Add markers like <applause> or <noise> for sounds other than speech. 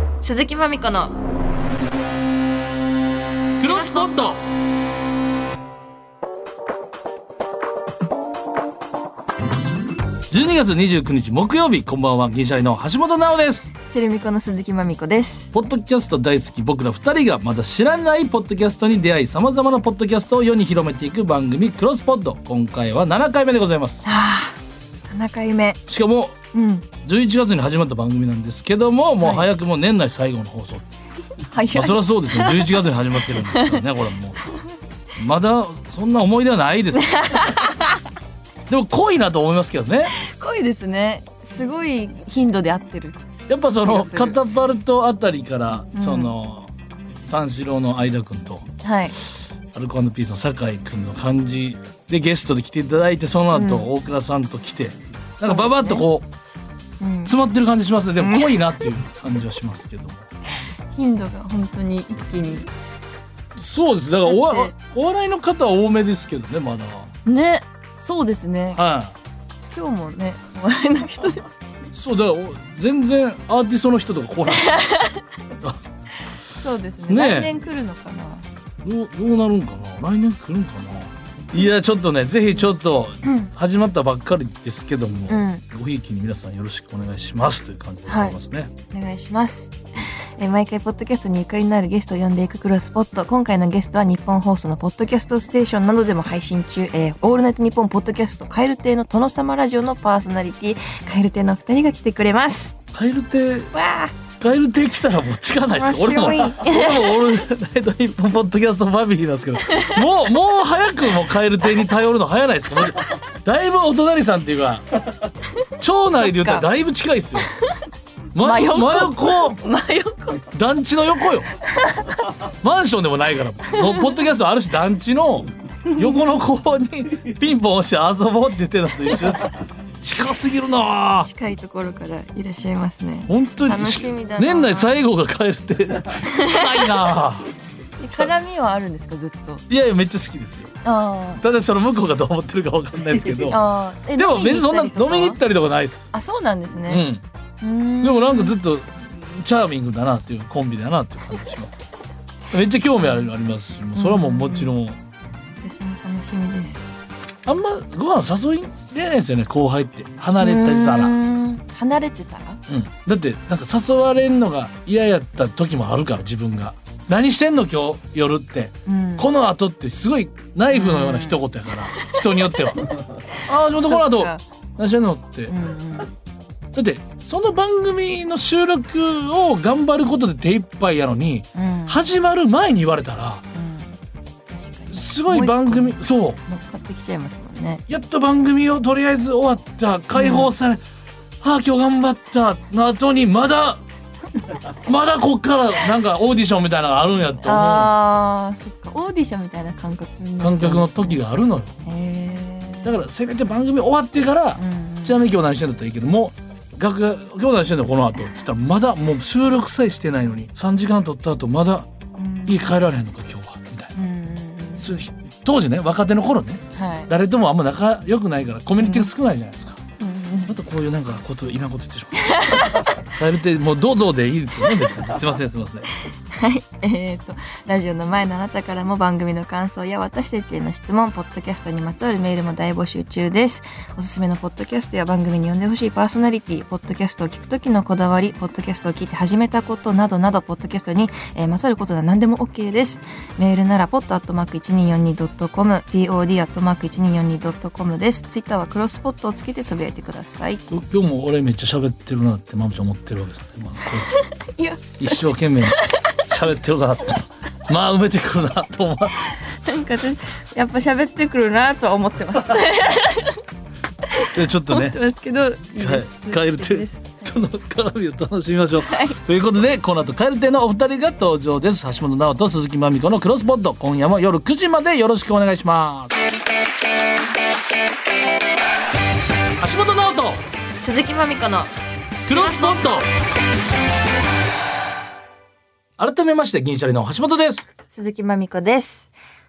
鈴木まみこのクロスポット12月29日木曜日こんばんは銀シャリの橋本直ですチェルミコの鈴木まみこですポッドキャスト大好き僕ら二人がまだ知らないポッドキャストに出会いさまざまなポッドキャストを世に広めていく番組クロスポット今回は7回目でございますああ7回目しかもうん11月に始まった番組なんですけどももうはい早くも年内最後の放送、はいまあ、そりゃそうですよ11月に始まってるんですからねこれもうまだそんな思い出はないですよでも濃いなと思いますけどね濃いですねすごい頻度で合ってるやっぱそ気のがするカタパルトあたりから、うんその三四郎の相田君とはいアルコピースの酒井君の感じでゲストで来ていただいてその後、うん大倉さんと来てそなうんかババッとこううん詰まってる感じしますねでも濃いなっていう感じはしますけども。頻度が本当に一気にそうですだからおだっわてお笑いの方は多めですけどねまだねそうですねは今日もねお笑いの人ですいそうだからお全然アーティストの人とか来 <laughs> ないそうですねねえ来年来るのかなどうどうなるんかな来年来るんかないやちょっとねぜひちょっとうん始まったばっかりですけども、うんごひいきに皆さんよろしくお願いしますという感じでございますね、お願いします。えー毎回ポッドキャストにゆかりのあるゲストを呼んでいくクロスポット今回のゲストは日本放送のポッドキャストステーションなどでも配信中「えーオールナイトニッポン」ポッドキャスト「カエル亭の殿様ラジオ」のパーソナリティカエル亭のお二人が来てくれますカエル亭わカエル亭来たらもう近ないですよ俺面も白い俺もオールナイトニッポンポッドキャストファミリーなん <laughs> ですけどもうもう早くもうカエル亭に頼るの早ないですかもうだいぶお隣さんっていう <laughs> か町内で言ったらだいぶ近いです <laughs> よま真横真横あ真横団地の横よマンションでもないからもうポッドキャストあるし団地の横の子にピンポン押して遊ぼうって言ってたのと一緒です近すぎるなぁ近いところからいらっしゃいますね本当に楽しみだなぁ年内最後が帰るって近いなぁで絡みはあるんですかずっといやいやめっちゃ好きですよあただその向こうがどう思ってるかわかんないですけどーあーえでも別にそんな飲み飲みにに行行っったりとかたりとはかないです、あそうなんですね、ううんーんでもなんかずっとチャーミングだなっていうコンビだなっていう感じしますめっちゃ興味ありありますしもうそれはもうもちろん私も楽しみですあんまご飯誘いれないですよね後輩って離れてたら、ううんーん離れてたらだってなんか誘われんのが嫌やった時もあるから自分が「何してんの今日夜」って、うんこの後ってすごいナイフのような一言や <laughs> から、人によっては「ああ橋本このそっ後か何してんの?」って、うんうんだってその番組の収録を頑張ることで手一杯やのにうん始まる前に言われたらうん確かにすごい番組もう一そう個乗っかってきちゃいますもんねやっと番組をとりあえず終わった解放され、ああ今日頑張ったの後にま <laughs> だまだこっからなんかオーディションみたいなのがあるんやって思あーそっかオーディションみたいな感覚にうなっ感ちゃう覚の時があるのよへだからせめて番組終わってからら、うんちなみに今日何してんだったらいいけども楽屋今日何してんのこの後っつったらまだもう収録さえしてないのに3時間取った後まだうん家帰られへんのか今日はみたいなうんうんうんそういう当時ね若手の頃ねはい誰ともあんま仲良くないからコミュニティが少ないじゃないですか、うんうんまたこういうなんかこといらんこと言ってしまう。 <laughs> カエルってもうどうぞでいいですよね別に。すいませんすいません。はい、えー、とラジオの前のあなたからも番組の感想や私たちへの質問ポッドキャストにまつわるメールも大募集中ですおすすめのポッドキャストや番組に呼んでほしいパーソナリティポッドキャストを聞く時のこだわりポッドキャストを聞いて始めたことなどなどポッドキャストに、えーまつわることなら何でも OK ですメールなら pod.1242.com pod.1242.com ですツイッターはクロスポットをつけてつぶやいてください今日も俺めっちゃ喋ってるなってマムちゃん思ってるわけですよね。まあ、こいやう一生懸命喋ってるなって。まあ埋めてくるなと思う。なんか私やっぱ喋ってくるなとは思ってますでちょっと思っねて。ますけど、はいカエル亭ですとの絡みを楽しみましょう、ということでこの後カエル亭のお二人が登場です橋本直人鈴木まみ子のクロスポット今夜も夜9時までよろしくお願いします橋本直人鈴木まみこのクロスポット改めまして銀シャリの橋本です鈴木まみこです